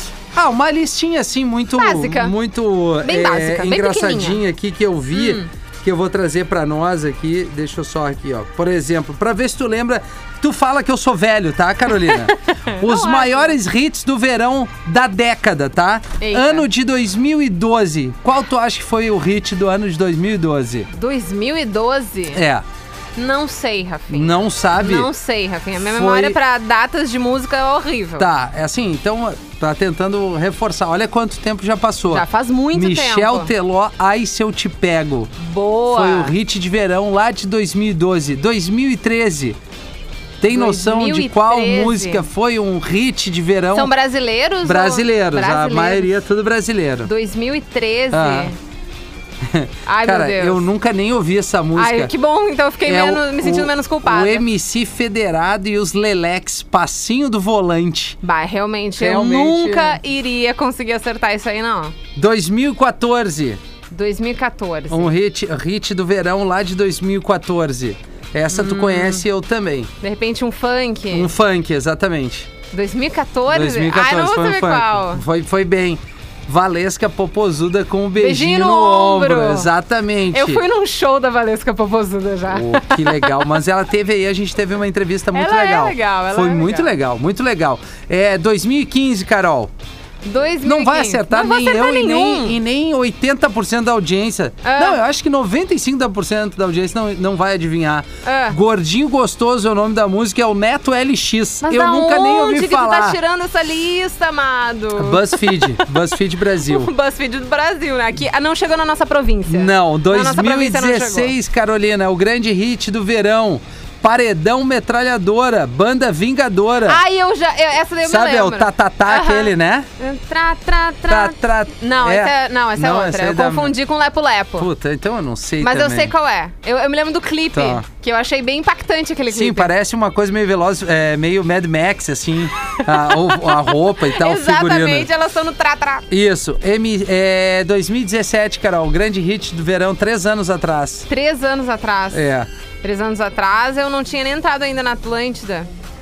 Ah, uma listinha assim muito. Básica. Muito. eh, Bem básica, bem engraçadinha pequenininha. Hum. aqui que eu vi. Que eu vou trazer pra nós aqui. Deixa eu só aqui, ó. Por exemplo, pra ver se tu lembra. Tu fala que eu sou velho, tá, Carolina? Os maiores hits do verão da década, tá? Eita. Ano de 2012. Qual tu acha que foi o hit do ano de 2012? 2012? É. Não sei, Rafinha. Não sabe? Não sei, Rafinha. Minha Foi- memória pra datas de música é horrível. Tá, é assim, então tá tentando reforçar. Olha quanto tempo já passou. Já faz muito Michel tempo. Teló, Ai Se Eu Te Pego. Boa. Foi o hit de verão lá de 2012. 2013. Tem noção de qual 2013? música foi um hit de verão? São brasileiros? ou- brasileiros, Brasileiros. a maioria é tudo brasileiro. 2013. Ah. Ai, Cara, meu Deus. eu nunca nem ouvi essa música. Ai, que bom, então eu fiquei É menos- me sentindo menos culpada. O MC Federado e os Lelex, passinho do volante. Bah, realmente, Realmente, é. eu nunca iria conseguir acertar isso aí, não. 2014, 2014. um hit, hit do verão lá de 2014. Essa Hum. tu conhece eu também. De repente, um funk. Um funk, exatamente. 2014? 2014 Ai, Ah, não vou foi um saber funk. qual. Foi, foi bem. Valesca Popozuda com um beijinho, Beijinho no ombro. ombro. Exatamente. Eu fui num show da Valesca Popozuda já. Oh, que legal. Mas ela teve aí, a gente teve uma entrevista muito Ela é legal. legal, ela Foi é muito legal, muito legal. É 2015, Carol. 2015. Não vai acertar Não vou nem acertar eu e nenhum. nem, e nem 80% da audiência. Ah. Não, eu acho que 95% da audiência não, não vai adivinhar. Ah. Gordinho Gostoso é o nome da música, é o Neto LX. Mas eu da nunca onde nem ouvi que falar. tu tá tirando essa lista, amado? BuzzFeed, BuzzFeed Brasil. O BuzzFeed do Brasil, né? Aqui, ah, não chegou na nossa província. Não, Na nossa província não 2016, Carolina, o grande hit do verão. Paredão Metralhadora, Banda Vingadora. Ai, eu já. eu- essa daí eu Sabe, me é o lembro. tatatá Aham. aquele, né? Tra, tra, tra. Tá, tá- Não, essa é, não, essa é outra. aí eu dá- confundi com Lepo Lepo. Puta, então eu não sei Mas eu também. sei qual é. Eu, eu me lembro do clipe, Tá. que eu achei bem impactante aquele clipe. Sim, parece uma coisa meio veloz, é, meio Mad Max, assim, a, o- a roupa e tal, o Exatamente, tá um figurino. elas estão no tra-tra. Isso, M, é, 2017, Carol, grande hit do verão, três anos atrás. Três anos atrás. É, Três anos atrás, eu não tinha nem entrado ainda na Atlântida.